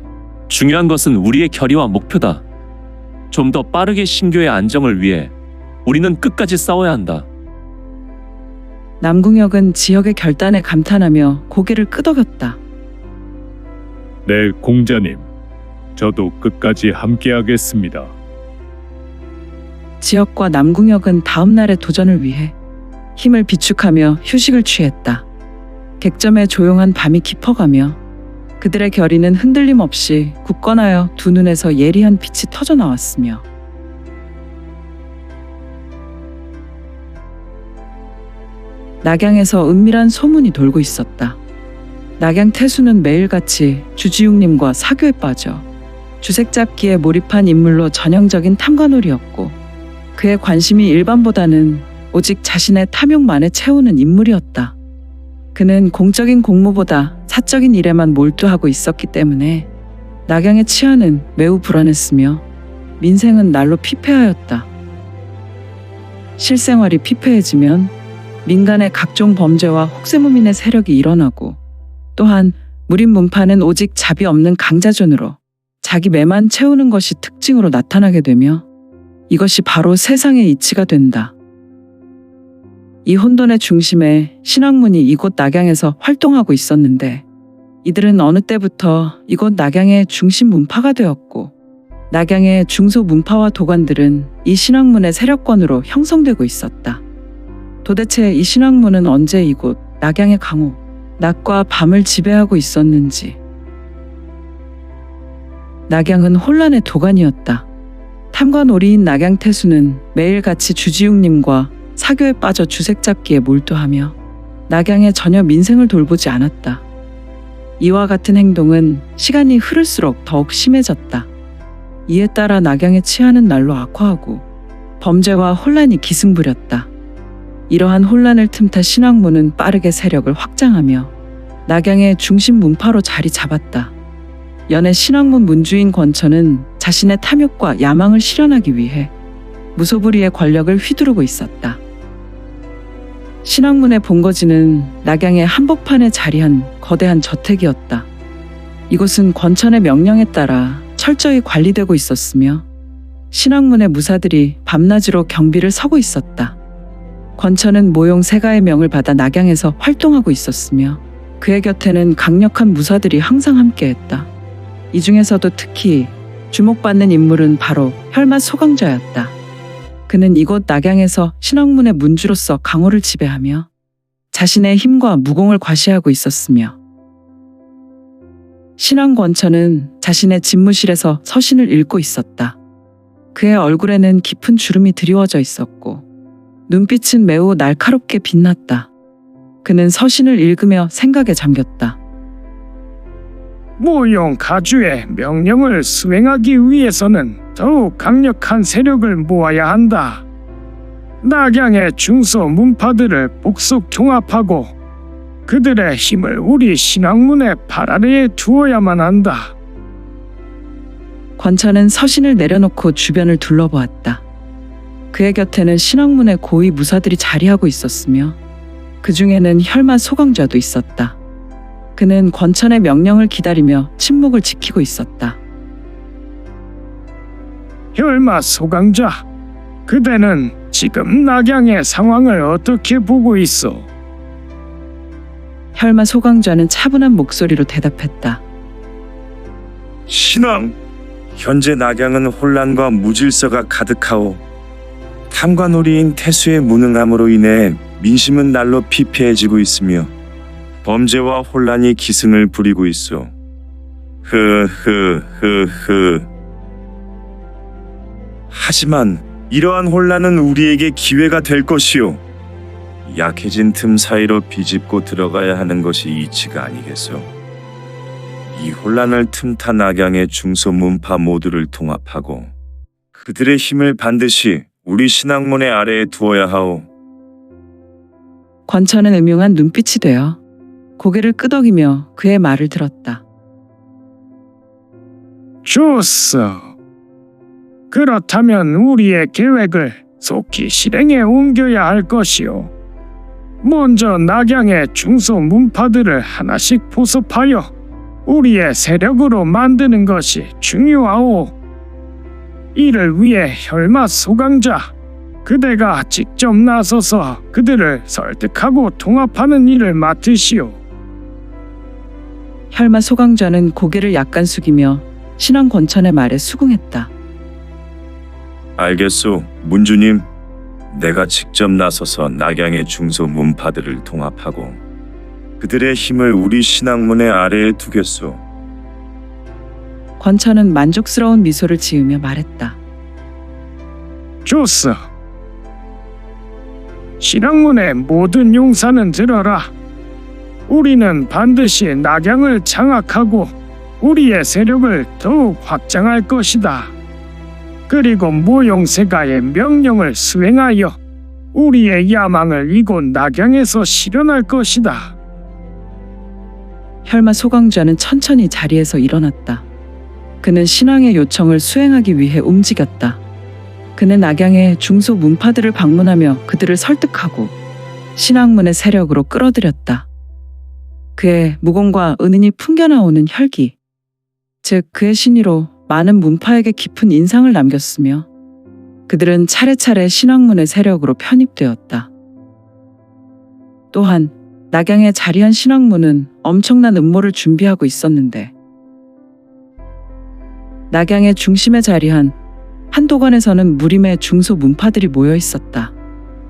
중요한 것은 우리의 결의와 목표다. 좀 더 빠르게 신교의 안정을 위해 우리는 끝까지 싸워야 한다. 남궁혁은 지혁의 결단에 감탄하며 고개를 끄덕였다. 네, 공자님. 저도 끝까지 함께하겠습니다. 지혁과 남궁혁은 다음 날의 도전을 위해 힘을 비축하며 휴식을 취했다. 객점의 조용한 밤이 깊어가며 그들의 결의는 흔들림 없이 굳건하여 두 눈에서 예리한 빛이 터져 나왔으며 낙양에서 은밀한 소문이 돌고 있었다. 낙양 태수는 매일같이 주지웅님과 사교에 빠져 주색 잡기에 몰입한 인물로 전형적인 탐관놀이였고 그의 관심이 일반보다는 오직 자신의 탐욕만에 채우는 인물이었다. 그는 공적인 공무보다 사적인 일에만 몰두하고 있었기 때문에 낙양의 치안은 매우 불안했으며 민생은 날로 피폐하였다. 실생활이 피폐해지면 민간의 각종 범죄와 혹세무민의 세력이 일어나고 또한 무림 문파는 오직 잡이 없는 강자존으로 자기 매만 채우는 것이 특징으로 나타나게 되며 이것이 바로 세상의 이치가 된다. 이 혼돈의 중심에 신학문이 이곳 낙양에서 활동하고 있었는데 이들은 어느 때부터 이곳 낙양의 중심 문파가 되었고 낙양의 중소 문파와 도관들은 이 신학문의 세력권으로 형성되고 있었다. 도대체 이 신학문은 언제 이곳 낙양의 강호, 낮과 밤을 지배하고 있었는지. 낙양은 혼란의 도가니였다. 탐관오리인 낙양 태수는 매일같이 주지웅님과 사교에 빠져 주색 잡기에 몰두하며 낙양의 전혀 민생을 돌보지 않았다. 이와 같은 행동은 시간이 흐를수록 더욱 심해졌다. 이에 따라 낙양의 치안은 날로 악화하고 범죄와 혼란이 기승부렸다. 이러한 혼란을 틈타 신학문은 빠르게 세력을 확장하며 낙양의 중심 문파로 자리 잡았다. 연애 신학문 문주인 권천은 자신의 탐욕과 야망을 실현하기 위해 무소불위의 권력을 휘두르고 있었다. 신학문의 본거지는 낙양의 한복판에 자리한 거대한 저택이었다. 이곳은 권천의 명령에 따라 철저히 관리되고 있었으며 신학문의 무사들이 밤낮으로 경비를 서고 있었다. 권천은 모용 세가의 명을 받아 낙양에서 활동하고 있었으며 그의 곁에는 강력한 무사들이 항상 함께했다. 이 중에서도 특히 주목받는 인물은 바로 혈맛 소강자였다. 그는 이곳 낙양에서 신학문의 문주로서 강호를 지배하며 자신의 힘과 무공을 과시하고 있었으며 신앙권천은 자신의 집무실에서 서신을 읽고 있었다. 그의 얼굴에는 깊은 주름이 드리워져 있었고 눈빛은 매우 날카롭게 빛났다. 그는 서신을 읽으며 생각에 잠겼다. 모용 가주의 명령을 수행하기 위해서는 더욱 강력한 세력을 모아야 한다. 낙양의 중소 문파들을 복속 종합하고 그들의 힘을 우리 신학문의 발 아래에 두어야만 한다. 권천은 서신을 내려놓고 주변을 둘러보았다. 그의 곁에는 신학문의 고위 무사들이 자리하고 있었으며 그 중에는 혈마 소강자도 있었다. 그는 권천의 명령을 기다리며 침묵을 지키고 있었다. 혈마 소강자, 그대는 지금 낙양의 상황을 어떻게 보고 있어? 혈마 소강자는 차분한 목소리로 대답했다. 신왕, 현재 낙양은 혼란과 무질서가 가득하오. 탐관오리인 태수의 무능함으로 인해 민심은 날로 피폐해지고 있으며 범죄와 혼란이 기승을 부리고 있어. 흐흐흐흐. 하지만 이러한 혼란은 우리에게 기회가 될 것이오. 약해진 틈 사이로 비집고 들어가야 하는 것이 이치가 아니겠소. 이 혼란을 틈타 낙양의 중소 문파 모두를 통합하고 그들의 힘을 반드시 우리 신학문의 아래에 두어야 하오. 권천은 음흉한 눈빛이 되어 고개를 끄덕이며 그의 말을 들었다. 좋소. 그렇다면 우리의 계획을 속히 실행에 옮겨야 할 것이오. 먼저 낙양의 중소 문파들을 하나씩 포섭하여 우리의 세력으로 만드는 것이 중요하오. 이를 위해 혈마 소강자 그대가 직접 나서서 그들을 설득하고 통합하는 일을 맡으시오. 혈마 소강자는 고개를 약간 숙이며 신왕 권천의 말에 수긍했다. 알겠소, 문주님. 내가 직접 나서서 낙양의 중소 문파들을 통합하고 그들의 힘을 우리 신앙문의 아래에 두겠소. 권천은 만족스러운 미소를 지으며 말했다. 좋소. 신앙문의 모든 용사는 들어라. 우리는 반드시 낙양을 장악하고 우리의 세력을 더욱 확장할 것이다. 그리고 모용세가의 명령을 수행하여 우리의 야망을 이곳 낙양에서 실현할 것이다. 혈마 소강자는 천천히 자리에서 일어났다. 그는 신왕의 요청을 수행하기 위해 움직였다. 그는 낙양의 중소 문파들을 방문하며 그들을 설득하고 신왕문의 세력으로 끌어들였다. 그의 무공과 은은이 풍겨나오는 혈기, 즉 그의 신의로 많은 문파에게 깊은 인상을 남겼으며 그들은 차례차례 신왕문의 세력으로 편입되었다. 또한 낙양에 자리한 신왕문은 엄청난 음모를 준비하고 있었는데 낙양의 중심에 자리한 한도관에서는 무림의 중소 문파들이 모여 있었다.